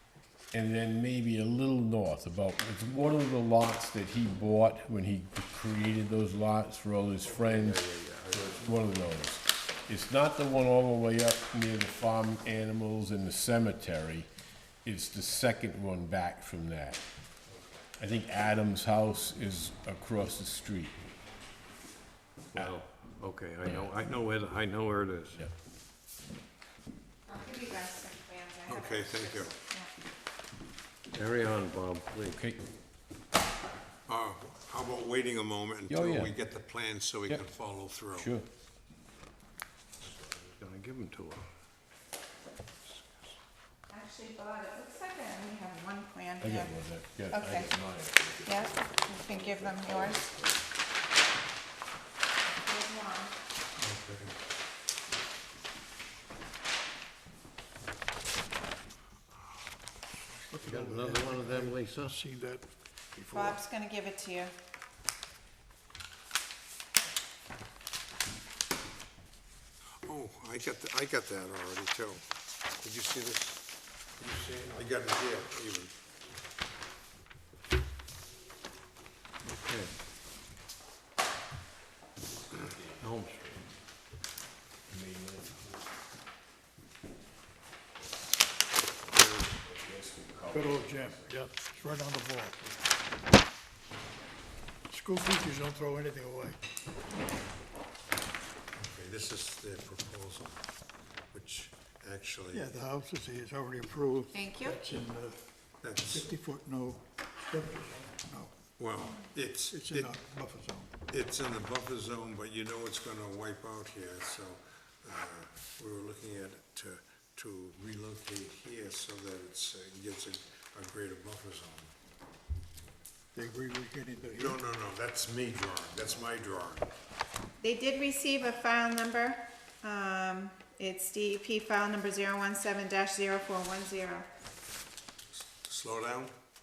and then maybe a little north. About it's one of the lots that he bought when he created those lots for all his friends. It's One of those. It's not the one all the way up near the farm animals and the cemetery. It's the second one back from that. I think Adam's house is across the street. Well, okay, I know, I know it, I know where it is. Yeah. I'll give you guys some plans. I have Okay, thank you. Carry on, Bob, please. Okay. Uh, How about waiting a moment Oh, until yeah. we get the plan so we Yep. can follow through? Sure. Gonna give them to her. Actually, Bob, it looks like I only have one plan I here. got one there. Got- I Okay. got mine. Yes, you can give them yours. Here's one. You got another one of them, Lisa? I've seen that before. Bob's gonna give it to you. Oh, I got, th- I got that already too. Did you see this? Did you see it? I got it here even. Okay. Elm Street. Good old Jim, yeah, it's right on the ball. School teachers don't throw anything away. Okay, this is the proposal, which actually, Yeah, the house is, is already approved. Thank you. It's in the that's, fifty-foot no, structure. no, well, it's, it's in it- the buffer zone. it's in the buffer zone, but you know it's gonna wipe out here, so uh, we were looking at it to, to relocate here so that it's, uh, gets a, a greater buffer zone. They agree with getting the. No, no, no, that's me drawing, that's my drawing. They did receive a file number. Um, it's DEP file number zero one seven dash zero four one zero. Slow down?